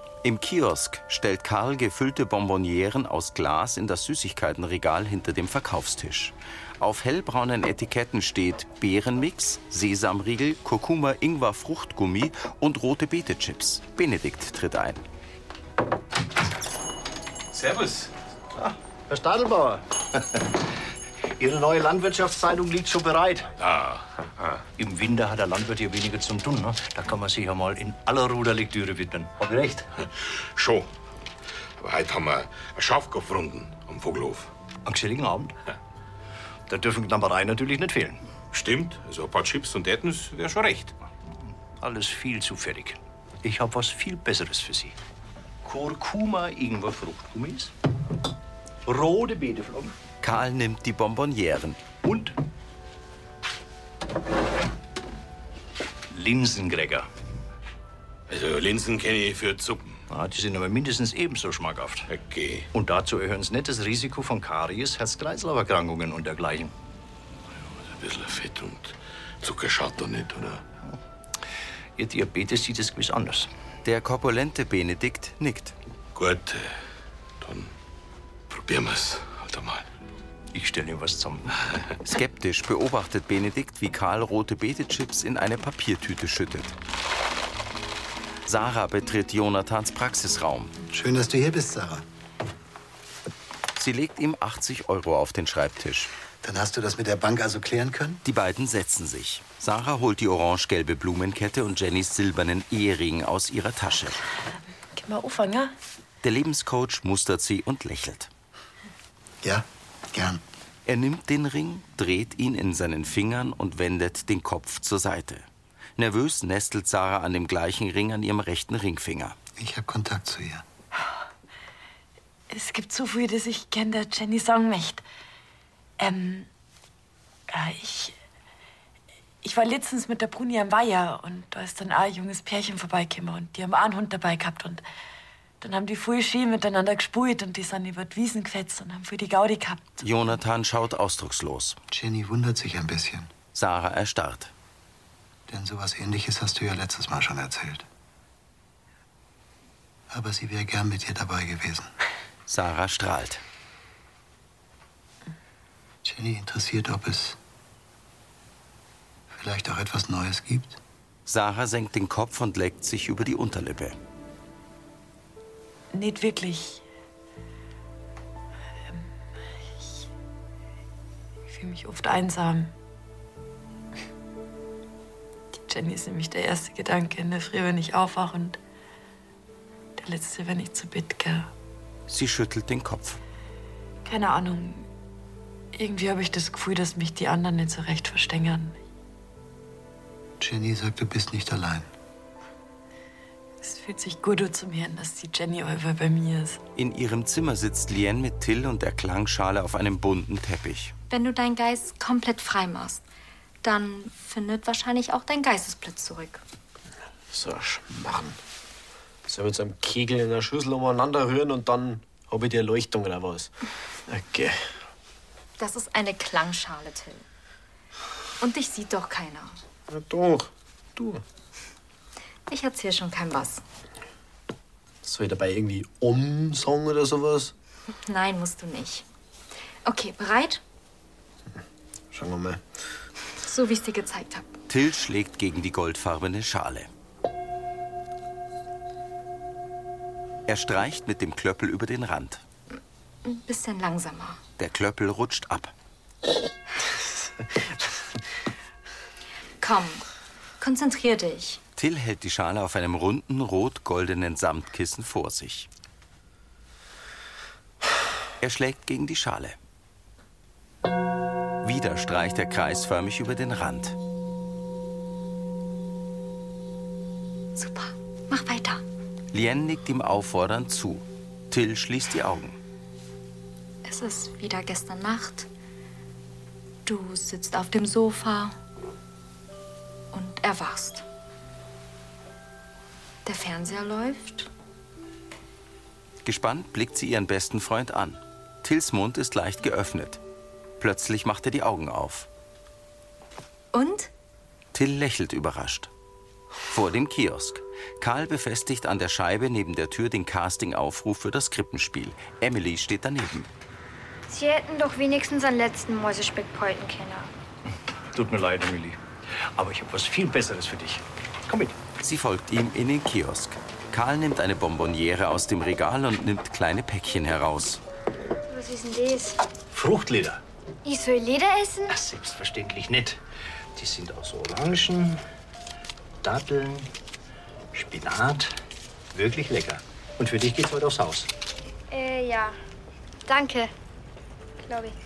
Im Kiosk stellt Karl gefüllte Bonbonieren aus Glas in das Süßigkeitenregal hinter dem Verkaufstisch. Auf hellbraunen Etiketten steht Beerenmix, Sesamriegel, Kurkuma, Ingwer, Fruchtgummi und rote Beetechips. Benedikt tritt ein. Servus. Ah, Herr Stadelbauer. Ihre neue Landwirtschaftszeitung liegt schon bereit. Ah, Im Winter hat der Landwirt hier weniger zum tun. Ne? Da kann man sich ja mal in aller Ruhe der Lektüre widmen. Hab ich recht? Schon. Aber heute haben wir ein Schaf gefunden am Vogelhof. Einen geselligen Abend. Da dürfen Knabberei natürlich nicht fehlen. Stimmt, also ein paar Chips und Ettens wäre schon recht. Alles viel zufällig. Ich habe was viel Besseres für Sie. Kurkuma, Ingwer, Fruchtgummis. Rote Beeteflocken. Karl nimmt die Bonbonieren. Und? Linsengräger. Also Linsen kenne ich für Suppen. Ah, die sind aber mindestens ebenso schmackhaft. Okay. Und dazu erhöhen's nicht das Risiko von Karies, Herz-Kreislauf-Erkrankungen und dergleichen. Ein bisschen Fett und Zucker schaut da nicht, oder? Ihr Diabetes sieht es gewiss anders. Der korpulente Benedikt nickt. Gut, äh, dann probieren wir's. Halt mal. Ich stelle ihm was zusammen. Skeptisch beobachtet Benedikt, wie Karl rote Betechips in eine Papiertüte schüttet. Sarah betritt Jonathans Praxisraum. Schön, dass du hier bist, Sarah. Sie legt ihm 80 Euro auf den Schreibtisch. Dann hast du das mit der Bank also klären können? Die beiden setzen sich. Sarah holt die orangegelbe Blumenkette und Jennys silbernen Ehering aus ihrer Tasche. Geh mal anfangen, ja? Der Lebenscoach mustert sie und lächelt. Ja, gern. Er nimmt den Ring, dreht ihn in seinen Fingern und wendet den Kopf zur Seite. Nervös nestelt Sarah an dem gleichen Ring an ihrem rechten Ringfinger. Ich habe Kontakt zu ihr. Es gibt so viel, das ich kenne, der Jenny sagen möchte. Ähm, äh, ich, ich war letztens mit der Bruni am Weiher und da ist dann auch ein junges Pärchen vorbeigekommen und die haben auch einen Hund dabei gehabt und dann haben die voll schön miteinander gespielt und die sind über die Wiesen gefetzt und haben für die Gaudi gehabt. Jonathan schaut ausdruckslos. Jenny wundert sich ein bisschen, Sarah erstarrt. denn sowas ähnliches hast du ja letztes Mal schon erzählt. Aber sie wäre gern mit dir dabei gewesen. Sarah strahlt. Jenny interessiert, ob es vielleicht auch etwas Neues gibt. Sarah senkt den Kopf und leckt sich über die Unterlippe. Nicht wirklich. Ähm, Ich, ich fühle mich oft einsam. Die Jenny ist nämlich der erste Gedanke in der Früh, wenn ich aufwache und der letzte, wenn ich zu Bett gehe. Sie schüttelt den Kopf. Keine Ahnung. Irgendwie habe ich das Gefühl, dass mich die anderen nicht so recht verstängern. Jenny sagt, du bist nicht allein. Es fühlt sich gut an zum Hirn, dass die Jenny Olver bei mir ist. In ihrem Zimmer sitzt Lien mit Till und der Klangschale auf einem bunten Teppich. Wenn du deinen Geist komplett frei machst, dann findet wahrscheinlich auch dein Geistesblitz zurück. So ein Schmarrn. Soll mit so einem Kegel in der Schüssel umeinander rühren und dann habe ich die Erleuchtung oder was? Okay. Das ist eine Klangschale, Till. Und dich sieht doch keiner. Na doch. Du. Ich erzähl schon kein was. Soll ich dabei irgendwie umsongen oder sowas? Nein, musst du nicht. Okay, bereit? Schauen wir mal. So wie ich dir gezeigt habe. Till schlägt gegen die goldfarbene Schale. Er streicht mit dem Klöppel über den Rand. ein bisschen langsamer. Der Klöppel rutscht ab. Komm, konzentrier dich. Till hält die Schale auf einem runden, rot-goldenen Samtkissen vor sich. Er schlägt gegen die Schale. Wieder streicht er kreisförmig über den Rand. Super, mach weiter. Lien nickt ihm auffordernd zu. Till schließt die Augen. Es ist wieder gestern Nacht. Du sitzt auf dem Sofa und erwachst. Der Fernseher läuft. Gespannt blickt sie ihren besten Freund an. Tills Mund ist leicht geöffnet. Plötzlich macht er die Augen auf. Und? Till lächelt überrascht. Vor dem Kiosk. Karl befestigt an der Scheibe neben der Tür den Castingaufruf für das Krippenspiel. Emily steht daneben. Sie hätten doch wenigstens einen letzten Mäusespeck polten können. Tut mir leid, Emily. Aber ich habe was viel Besseres für dich. Komm mit. Sie folgt ihm in den Kiosk. Karl nimmt eine Bonbonniere aus dem Regal und nimmt kleine Päckchen heraus. Was ist denn das? Fruchtleder. Ich soll Leder essen? Selbstverständlich nicht. Die sind aus Orangen, Datteln, Spinat. Wirklich lecker. Und für dich geht's heute aufs Haus. Äh, ja. Danke. Glaube ich.